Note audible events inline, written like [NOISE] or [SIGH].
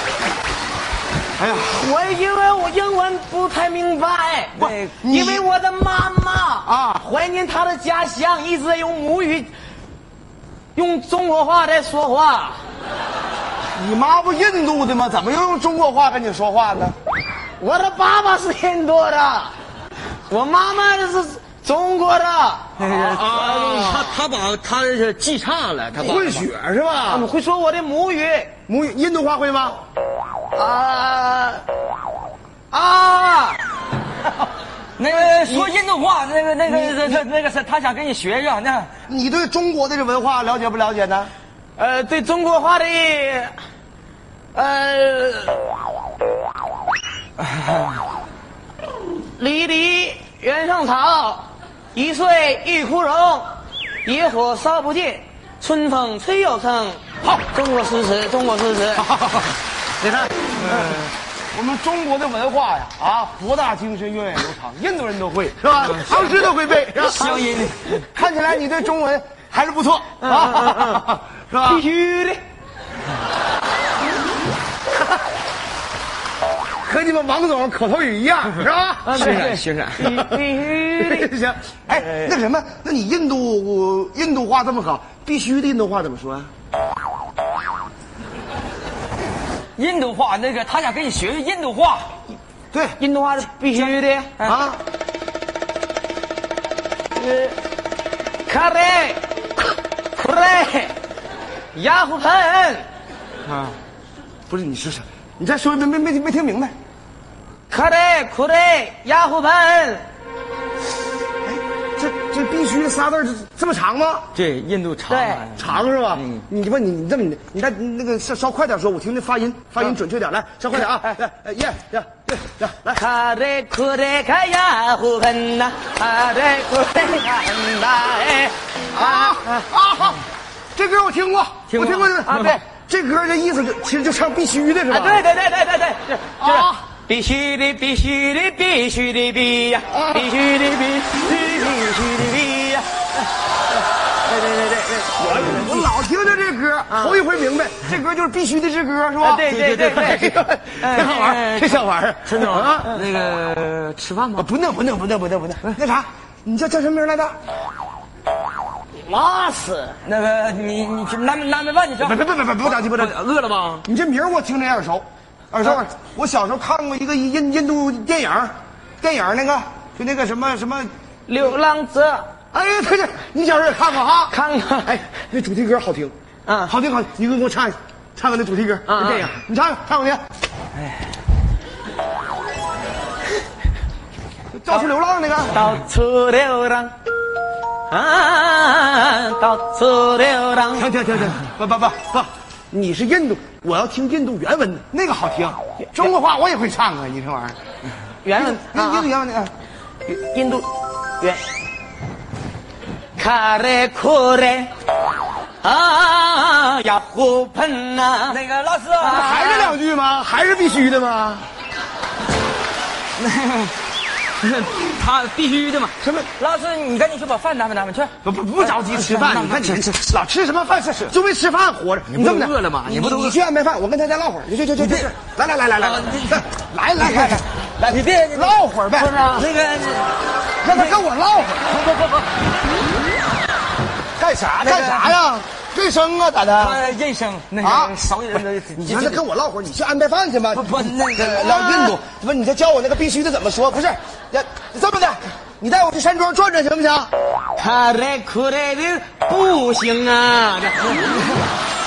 哎呀，我因为我英文不太明白，不你因为我的妈妈啊怀念她的家乡，一直在用母语，用中国话在说话。你妈不印度的吗？怎么又用中国话跟你说话呢？我的爸爸是印度的，我妈妈是中国的。那啊个他他把他是记差了，他把混血是他吧们？会说我的母语母语印度话会吗？啊啊！ [LAUGHS] 那个说印度话，那个那个那那个是他想跟你学学，那你对中国的这文化了解不了解 [LAUGHS] 呢？呃，对中国话的呃，离离原上草，一岁一枯荣，野火烧不尽，春风吹又生。好，中国诗词，中国诗词。你看，呃我们中国的文化呀，啊，博大精深，源远流长，印度人都会嗯是吧？唐诗都会背，是吧乡音里看起来你对中文还是不错啊， [LAUGHS] 是吧？必须的。和你们王总口头语一样，嗯是吧？学啥学 [LAUGHS] 哎啥。必须行，哎，那什么，那你印度印度话这么好，必须的印度话怎么说呀？ [LAUGHS] 啊印度话，那个他想跟你学学印度话，对印度 [LAUGHS] 话是必须的。啊，卡雷，库雷，雅虎喷，啊不是你说啥？你再说一遍，没没没听明白。卡雷库雷，雅虎喷。这这必须的仨字儿这这么长吗？对，印度长啊安长是吧？你不你你这么你你再那个稍稍快点说，我听那发音发音准确点，来稍快点啊！来，哎耶耶耶耶，来，卡雷库雷卡雅虎喷呐，卡雷库雷卡呐哎，啊啊好，这歌我听过，听我过听过这啊对，这歌的意思就其实就唱必须的是吧？啊对对对对对对，是就是啊必须的必须的必须的必呀，必须的必须的必须的必呀。对对对对对。我老听着这歌，头一回明白，这歌就是必须的之歌是吧？啊对对对对对哎呦挺好玩儿，这小玩意儿，陈总啊，那个吃饭吗啊？不弄不弄不弄不弄不弄，那啥，你叫叫什么名来着？拉死！那呃个你你南南门饭你吃别，别别别别不着急不着急，饿了吧？你这名儿我听着也耳熟，耳熟。我小时候看过一个印印度电影儿，电影儿那个就那个什么什么，流浪者，哎呀，对对，你小时候也看过哈？看看哎，那主题歌好听，嗯好听好听，你给我唱一唱个那主题歌，嗯那电影，你唱唱我听。哎，到处流浪那个，到处流浪，啊，到处流浪。停停停停，不不不不，你是印度，我要听印度原文的，那个好听。中国话我也会唱啊，你这玩意儿，原文印印啊度，原文的。啊印度原。卡雷库雷，啊，雅虎喷呐，啊那个老师，还是两句吗？还是必须的吗？他必须的嘛。什么？老师，你赶紧去把饭拿吧，拿吧去。不不不着急哎吃饭，你看你吃老吃什么饭？吃就为吃饭活着。你这么的，饿了吗你你不都你去安排饭，我跟大家唠会儿。去去去去去，来来来来来来来来来来，你啊别唠会儿呗，那个让他跟我唠会儿。不不不不，干干啥呢？干啥？呀？卫生啊，咋的？他认生那啊个熟人的，你让他跟我唠会儿，你去安排饭去吧。不不那个啊聊印度，不，你再教我那个必须的怎么说？不是，要这么的，你带我去山庄转转行不行？他这苦这的不行啊！这